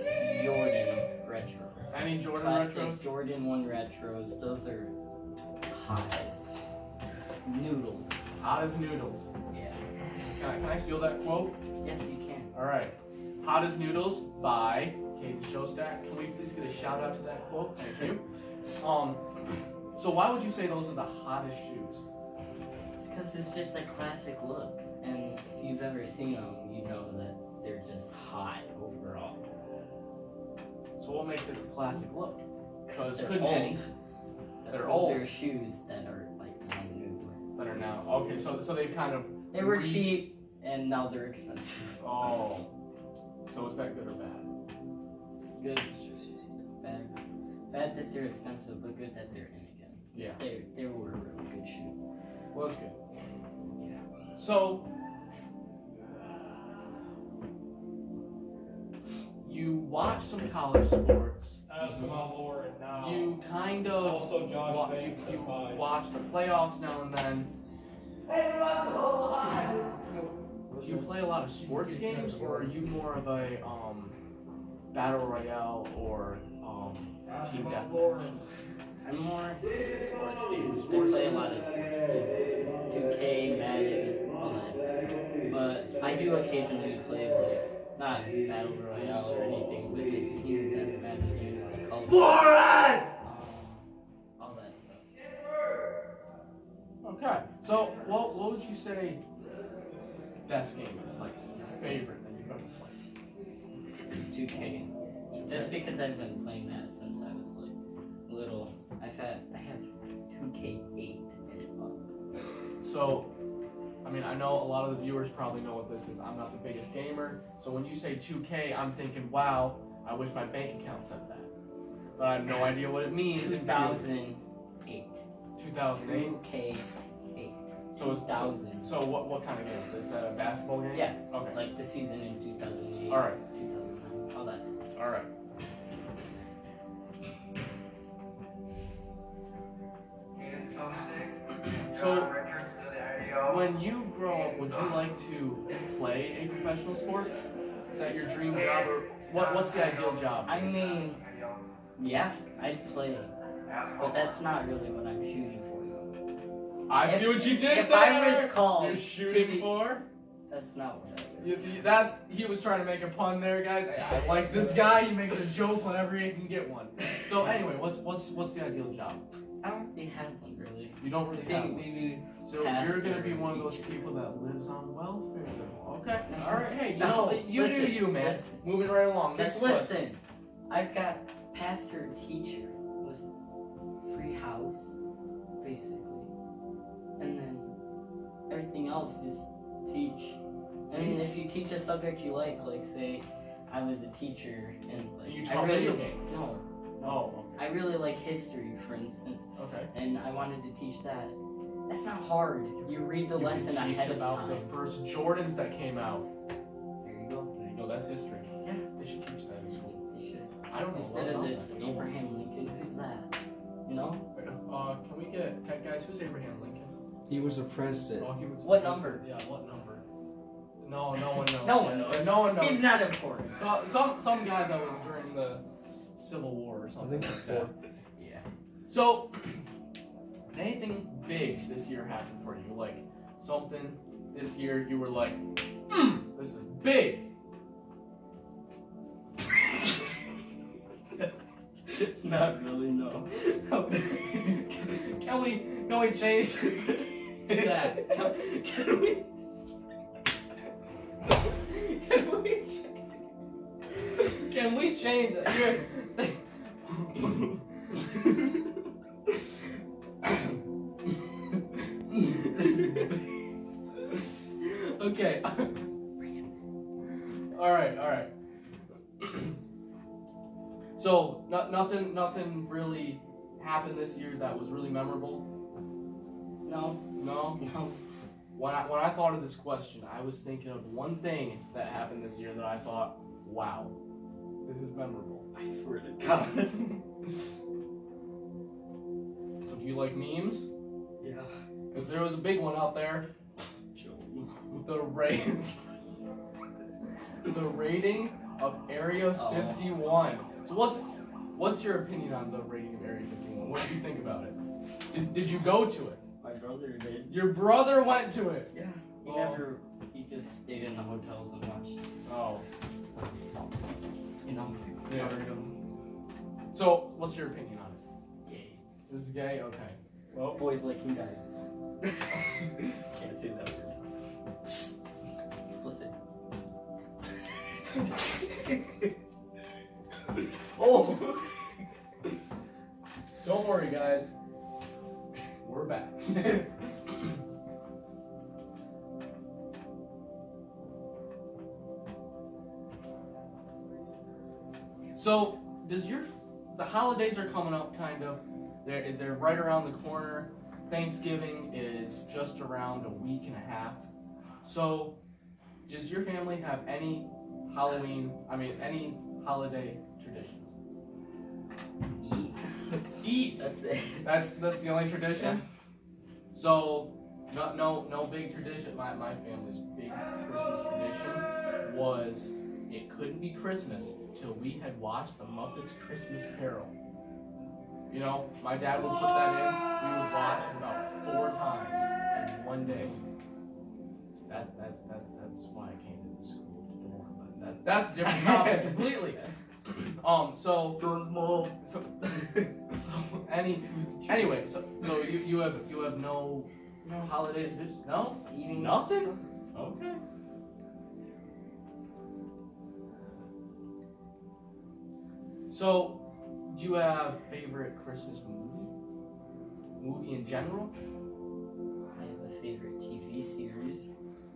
retros. Any Jordan Classic retros? Jordan 1 retros, those are hot as noodles. Hot as noodles. Yeah. Can I, can I steal that quote? Yes, you can. All right. Hot as noodles by Kate Showstack. Can we please get a shout out to that quote? Thank you. Um. So why would you say those are the hottest shoes? It's because it's just a classic look. And if you've ever seen them, you know that they're just hot overall. So what makes it the classic look? Because They're couldn't old. any They're They're old. shoes that are like brand new. that are now. Okay. So so they've kind of. They were re- cheap and now they're expensive. Oh. So is that good or bad? good. Bad, bad that they're expensive, but good that they're in again. Yeah. They, they were a really good shoe. Well, that's good. So, you watch some college sports. Ask about Lauren now. You kind of also Josh wa- you, Banks you is fine. watch the playoffs now and then. Do you play a lot of sports games, or are you more of a um, battle royale or um, Ask team about deathmatch? Lauren. I'm more sports games. I play a lot of sports games. 2K, Madden, all that. But I do occasionally play like not battle royale or anything, but just team deathmatch games like Call of Duty, Lauren! um, all that stuff. Okay. So, what what would you say best game is like your favorite that you've ever played? 2K. Just because I've been playing that since I was like little. I've had I have 2K8 and up. So, I mean, I know a lot of the viewers probably know what this is. I'm not the biggest gamer, so when you say 2K, I'm thinking, wow, I wish my bank account said that. But I have no idea what it means in video- 2008. 2008. 2K8. So it's so, 2000. so what what kind of game is this? Is that a basketball game? Yeah. Okay. Like the season in 2008. All right. 2009. All that. All right. And so sick. So- John Richards to the RDO. When you grow up, would you like to play a professional sport? Is that your dream job, or what? What's the ideal job? I mean, yeah, I'd play, but that's not really what I'm shooting for. I if- see what you did if I there. was called You're to shooting the- for. That's not what I. You, you- that's he was trying to make a pun there, guys. I, I like this guy. He makes a joke whenever he can get one. So anyway, what's what's what's the ideal job? I don't really have one really. You don't I really have think one. maybe. So you're gonna be one of those people that lives on welfare. though. Okay. All right. Hey, you Mm-hmm. No, know, you listen, do you, man. listen. Moving right along. Next Just question. listen. I've got pastor and teacher was free house, basically, and then everything else just teach. I mean, if you teach a subject you like, like say, I was a teacher and like You I taught really- video games. No, no. Oh. I really like history, for instance, Okay. and I wanted to teach that. That's not hard. You read You the can lesson teach ahead of about time. the first Jordans that came out. There you go. You know that's history. Yeah. They should teach that in school. They should. I don't know. Instead what of about this that. I don't know. Abraham Lincoln, who's that? You know? Uh, can we get tech guys? Who's Abraham Lincoln? He was a president. Oh, he was What number? Yeah, what number? No, no one knows. No one Yeah, knows. No one knows. He's not important. So, some some guy that was during the Civil War or I something think like that. Yeah. So, did anything big this year happen for you? Like something this year you were like, mm, this is big. Not really, no. Can we can we change that? that. Can, can we? Can we change? Can we change that? You're- okay. all right, all right. So, not, nothing, nothing really happened this year that was really memorable. No, No. no. When I, when I thought of this question, I was thinking of one thing that happened this year that I thought, wow, this is memorable. I swear to God. So do you like memes? yeah. Because there was a big one out there. The rate, the rating of Area Oh. 51. So what's what's your opinion on the rating of Area 51? What did you think about it? Did, did you go to it? My brother did. Your brother went to it. Yeah. He Oh. never. He just stayed in the hotels and watched. Oh. You know. Yeah. Naruto. So what's your opinion on it? Gay. It's gay. Okay. Well, boys like you guys. Can't say that word. Explicit. oh. Don't worry, guys. We're back. so, does your the holidays are coming up kind of? They're they're right around the corner. Thanksgiving is just around a week and a half. So, does your family have any Halloween? I mean, any holiday traditions? Eat. Eat. E. That's it. That's that's the only tradition. So, no no no big tradition. My my family's big Christmas tradition was it couldn't be Christmas till we had watched the Muppets Christmas Carol. You know, my dad would put that in. We would watch it about four times in one day. That's that's that's that's why I came to the school to dorm, but that's that's a different topic completely. Um, so. So, so any, anyway, so, so you, you have you have no No. holidays this no? Eating Nothing? Okay. So, do you have favorite Christmas movie? Movie in general? I have a favorite TV series.